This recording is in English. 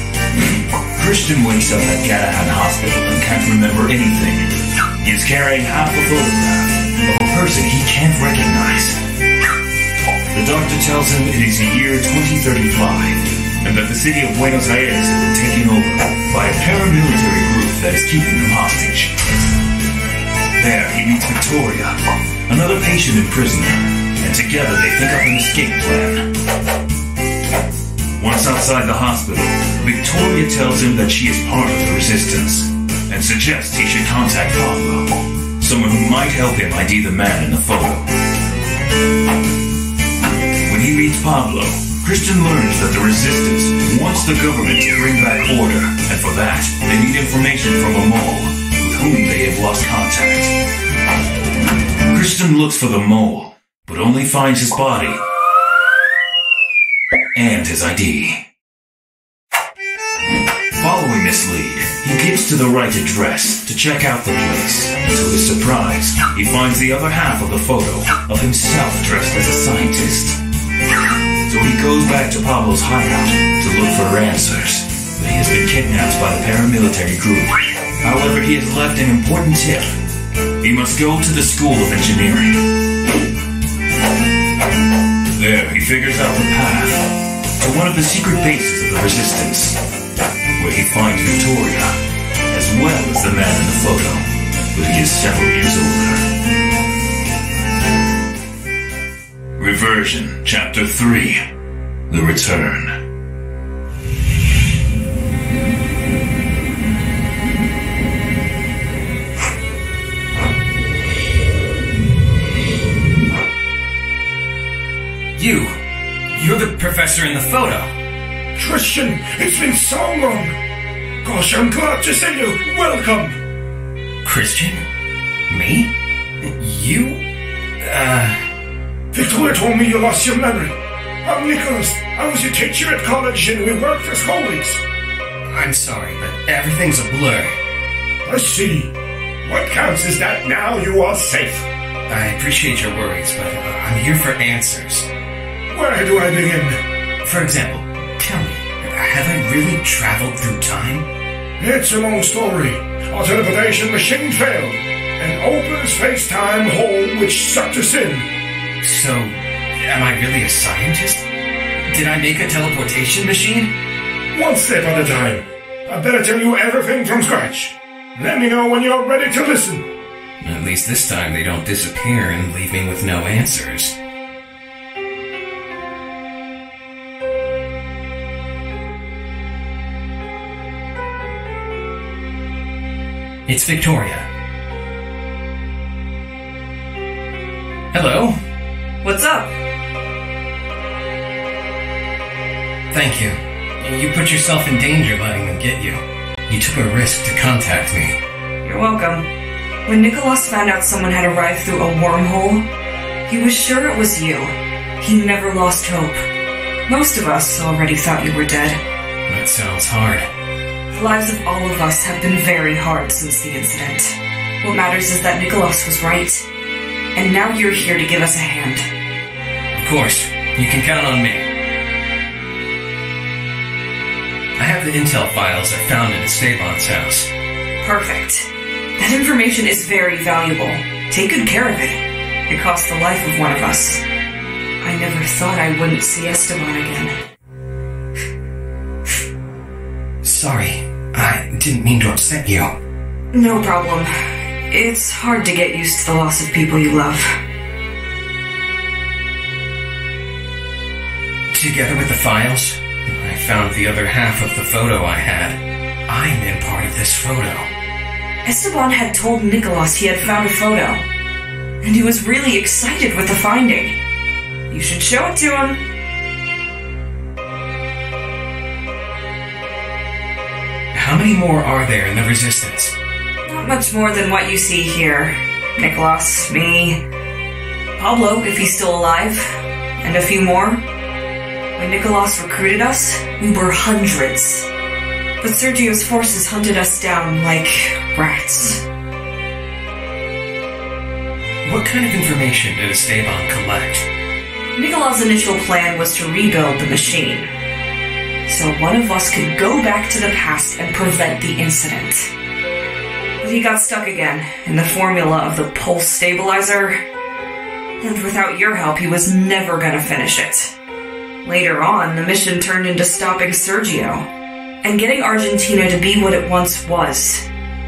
Christian wakes up at Gadahan Hospital and can't remember anything. He is carrying half a photograph of a person he can't recognize. The doctor tells him it is the year 2035 and that the city of Buenos Aires has been taken over by a paramilitary group that is keeping him hostage. There, he meets Victoria, another patient in prison, and together they think up an escape plan. Once outside the hospital, Victoria tells him that she is part of the resistance and suggests he should contact Pablo, someone who might help him ID the man in the photo. When he meets Pablo, Christian learns that the resistance wants the government to bring back order, and for that, they need information from a mole with whom they have lost contact. Christian looks for the mole, but only finds his body and his ID. Following this lead, he gets to the right address to check out the place. To his surprise, he finds the other half of the photo of himself dressed as a scientist. So he goes back to Pablo's hideout to look for answers. But he has been kidnapped by the paramilitary group. However, he has left an important tip. He must go to the School of Engineering. There, he figures out the path to one of the secret bases of the Resistance, where he finds Victoria, as well as the man in the photo, but he is several years older. Reversion, Chapter 3 The Return. You! You're the professor in the photo. Christian, it's been so long. Gosh, I'm glad to see you. Welcome. Christian? Me? You? Uh. Victoria told me you lost your memory. I'm Nicholas. I was your teacher at college and we worked as colleagues. I'm sorry, but everything's a blur. I see. What counts is that now you are safe. I appreciate your worries, but I'm here for answers. Where do I begin? For example, tell me, have I really traveled through time? It's a long story. Our teleportation machine failed and opened a space-time hole which sucked us in. So, am I really a scientist? Did I make a teleportation machine? One step at a time. I better tell you everything from scratch. Let me know when you're ready to listen. At least this time they don't disappear and leave me with no answers. It's Victoria. Hello? What's up? Thank you. You put yourself in danger letting them get you. You took a risk to contact me. You're welcome. When Nicholas found out someone had arrived through a wormhole, he was sure it was you. He never lost hope. Most of us already thought you were dead. That sounds hard. The lives of all of us have been very hard since the incident. What matters is that Nicholas was right. And now you're here to give us a hand. Of course, you can count on me. I have the intel files I found in Esteban's house. Perfect. That information is very valuable. Take good care of it. It cost the life of one of us. I never thought I wouldn't see Esteban again. Sorry, didn't mean to upset you. No problem. It's hard to get used to the loss of people you love. Together with the files, I found the other half of the photo I had. I'm in part of this photo. Esteban had told Nicholas he had found a photo, and he was really excited with the finding. You should show it to him. How many more are there in the Resistance? Not much more than what you see here. Nicholas, me, Pablo, if he's still alive, and a few more. When Nicholas recruited us, we were hundreds. But Sergio's forces hunted us down like rats. What kind of information did Esteban collect? Nicholas's initial plan was to rebuild the machine. So one of us could go back to the past and prevent the incident. But he got stuck again in the formula of the pulse stabilizer. And without your help, he was never gonna finish it. Later on, the mission turned into stopping Sergio and getting Argentina to be what it once was.